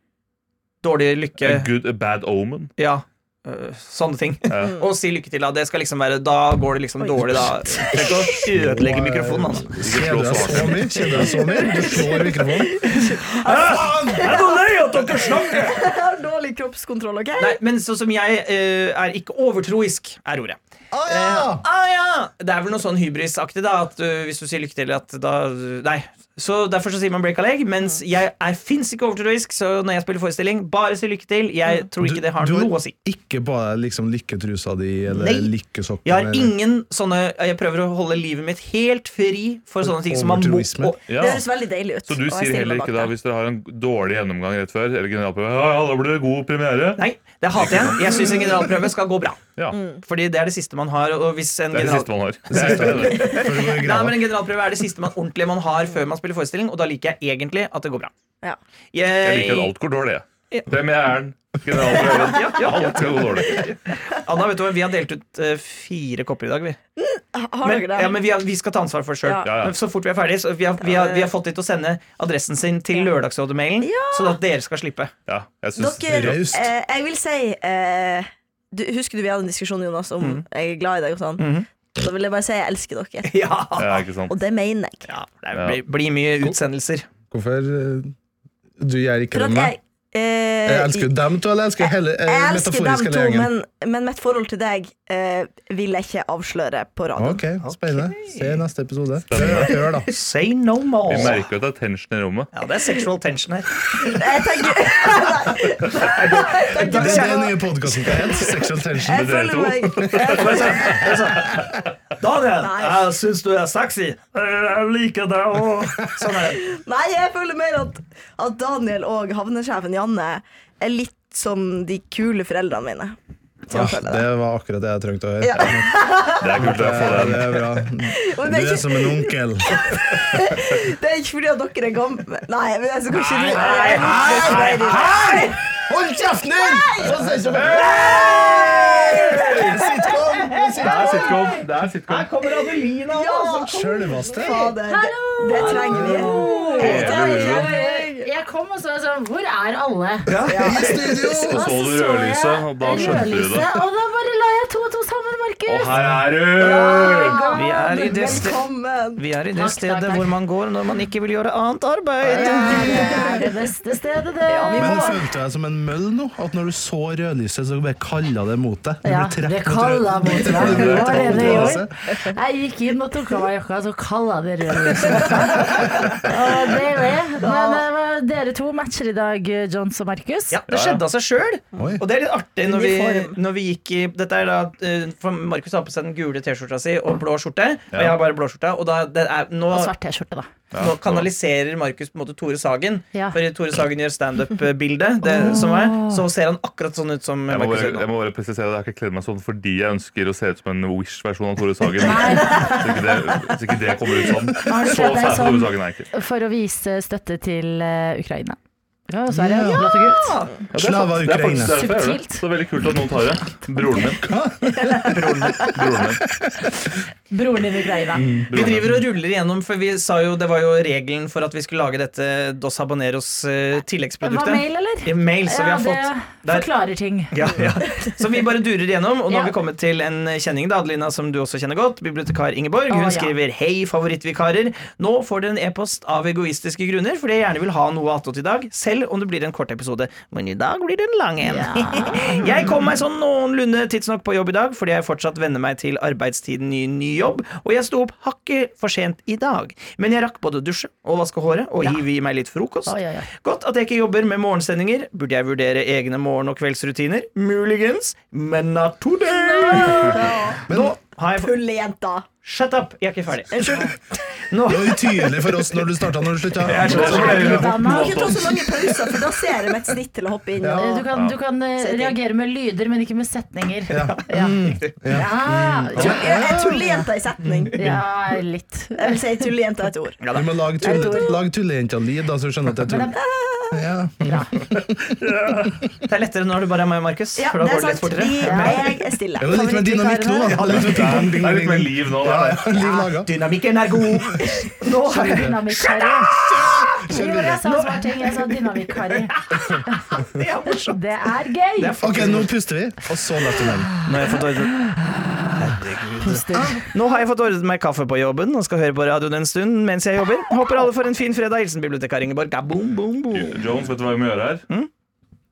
Dårlig lykke. A good, a bad omen. Ja. øh, sånne ting. Og si lykke til, da. Det skal liksom være Da går det liksom dårlig, da. Trenger ikke å ødelegge mikrofonen, altså. Kjeder jeg så mye? Kjeder jeg så mye? Du slår mikrofonen. Jeg er så lei at dere snakker! Jeg har dårlig kroppskontroll, OK? Nei, men sånn som jeg eh, er ikke overtroisk, er ordet. Ah, ja! Ah, ja! Det er vel noe sånn hybrisaktig, da. At eh, hvis du sier lykke til, at da Nei. Så Derfor så sier man break a leg. Mens jeg er fins ikke overtroisk, så når jeg spiller forestilling, bare si lykke til. Jeg tror ikke det har noe å si. ikke på deg liksom lykketrusa di eller Nei. lykkesokken? Jeg har eller- ingen sånne Jeg prøver å holde livet mitt helt fri for sånne ting som man må Overtroisme. og- Ja. Det høres veldig deilig ut. Så du og jeg sier stiller meg heller bak ikke da, det. hvis dere har en dårlig gjennomgang rett før, eller generalprøve, ja, ja, da blir det god premiere. Nei, det hater jeg. Jeg syns en generalprøve skal gå bra. Ja, Fordi det er det siste man har. Og hvis en det er Mm, general... det siste man har. Det er det. Før du går i Nei, grava. men En generalprøve er det siste man ordentlige man har før man spiller forestilling, og da liker jeg egentlig at det går bra. Ja. Jeg liker at alt går dårlig. jeg. Premieren, generalprøven, alt skal gå dårlig. Anna, vet du hva, vi har delt ut eh, fire kopper i dag, vi. Ha- Har Men, dere det? ja, men vi, har, vi skal ta ansvar for det sjøl. Ja. Ja, ja. Så fort vi er ferdig så vi, har, vi, har, vi har fått de til å sende adressen sin til Lørdagsrådet-mailen, sånn at dere skal slippe. Ja, jeg synes Dere, Raust. eh, jeg vil si eh, du, Husker du vi hadde en diskusjon Jonas om jeg er glad i deg? og sånn Da vil jeg bare si jeg elsker dere. Ja, ja, ikke sant. Og det mener jeg. Det blir, blir mye utsendelser. Hvorfor eh, du gjør ikke For det at med jeg, meg? eh, Jeg elsker dem to, eller elsker jeg hele eh, jeg elsker dem metaforiske to, gjengen? men, men mitt forhold til deg eh, vil jeg ikke avsløre på radioen. Ok, spennende. Se neste episode. Hør, hør da. Say no more. Vi merker jo at det er tension i rommet. Ja, det er sexual tension her. Jeg tenker, Det er den nye podkasten til Helt. Sexual tension. jeg dere føler meg sånn, Daniel, Nei. jeg syns du er sexy. Jeg liker deg òg. Sånn er det. Nei, jeg føler mer at, at Daniel og havnesjefen Janne er litt som de kule foreldrene mine. Ja, Ah, det var akkurat det jeg trengte å høre. Ja. Det er kult å få Ja, den. det er bra. Men Du det, er er ikke, som en onkel. det er ikke fordi at dere er gamle Nei, men jeg skal ikke Nei, nei, nei, nei, nei. Hold kjeften din! Sånn sier ikke Sitcom! Det er sitcom. Det er sitcom. Kommer Adelina Ja, altså, Sjølveste. fader. Det, det trenger vi. Det trenger vi. Jeg kom og så var jeg sånn Hvor er alle? I studio! Så så du jeg rødlyset, og da skjønte du det. rødlyset, Og da bare la jeg to og to sammen, Og Markus. her er du! Vi er i det, ste Velkommen. vi er i det Takk, stedet takk, takk. hvor man går når man ikke vil gjøre annet arbeid. Det er det beste stedet, det. Men følte jeg som en møll nå? At når du så rødlyset, så bare kalla det mot deg? Du Ja, ble det trukket mot kalla rød- mot Du hverandre. ble Det var det trukket mot det gjorde. rødlyset. Jeg gikk inn og tok av meg jakka, så kalla det rødlyset. Og det ble. Men det var dere to matcher i dag, eh, Johns og Markus. Ja, det skjedde av seg sjøl. Oi. Og det er litt artig når vi, Uniform. når vi gikk i Dette er da eh, For Markus har på seg den gule T-skjorta si og blå skjorte. Og jeg har bare blå skjorta. Og da, det er, nå, Og svart T-skjorte, da. nå kanaliserer Markus på en måte Tore Sagen. Ja. For Tore Sagen gjør standup-bildet, det som er. Så ser han akkurat sånn ut som Jeg må, Markus bare, jeg Ødegaard. må bare presisere at jeg har ikke kledd meg sånn fordi jeg ønsker å se ut som en Wish-versjon av Tore Sagen. Så ikke, det, så ikke det kommer ut sånn. Har du Så sær på kledd deg sånn? Tore Sagen er jeg ikke. For å vise støtte til eh, Ukraina. Ja, og Sverige. Blått og gult. Ja, det er Slava sant. Det er faktisk Ukraina. derfor jeg gjør det. Subtilt. Så det er veldig kult at noen tar det. Broren min. Broren min. Broren min. Broren din i Ukraina. Vi driver og ruller igjennom, for vi sa jo det var jo regelen for at vi skulle lage dette Dos Habaneros eh, Det var tilleggsproduktet. mail, eller? I mail som vi har fått. det Der- forklarer ting. Ja, ja. Så vi bare durer igjennom, og nå har Ja. vi kommet til en kjenning, da, Adelina, som du også kjenner godt. Bibliotekar Ingeborg. Å, Hun ja. skriver 'Hei, favorittvikarer'. Nå får dere en e-post av egoistiske grunner, fordi jeg gjerne vil ha noe attåt i dag, selv om det blir en kort episode. Men i dag blir det en lang en. jeg kom meg sånn noenlunde tidsnok på jobb i dag, fordi jeg fortsatt venner meg til arbeidstiden i ny jobb, og jeg sto opp hakket for sent i dag. Men jeg rakk både å dusje og vaske håret, og hive i meg litt frokost. Oi, oi, oi. Godt at jeg ikke jobber med morgensendinger. Burde jeg vurdere egne morgen- og kveldsrutiner? Muligens, men not today! Nå har jeg Fulle jenter. Shut up! Jeg er ikke ferdig. Nå Det var utydelig for oss når du starta, når du slutta. Jeg skjønner. Du må ikke ta så mange pauser, for da ser jeg med et snitt til å hoppe inn. Eh, Du Og, kan, du kan eh, reagere med lyder, men ikke med setninger. Ja, ja. Mm. Tull- ja. jeg er tullejenta i setning. ja litt. Jeg vil si tullejenta er et ord. Du må lage tulle- lag tullejenta-lyd, da, så du skjønner at det er tull. Ja. Det er lettere når det bare er meg og Markus. Ja, for da det er går det litt sant. fortere. Vi, jeg er stille. Det liksom var litt mer dynamikk nå, da. Det er Litt mer Det er litt mer liv nå. Ja, Det er. ja, liv laga. Dynamikken er god! Nå har jeg Dynamikkherre. Jo, Kjør jeg videre. sa smart ting. Jeg sa dynamitkarer. Det er morsomt. Det er gøy! Det er Ok, faktisk- nå puster vi, og så løfter vi den. Nå har jeg fått ordnet Nå har jeg fått ordnet meg kaffe på jobben og skal høre på radioen en stund mens jeg jobber. Håper alle får en fin fredag. Hilsen bibliotekar Ingeborg. Boom, boom, boom. Jones, vet du hva vi må gjøre her?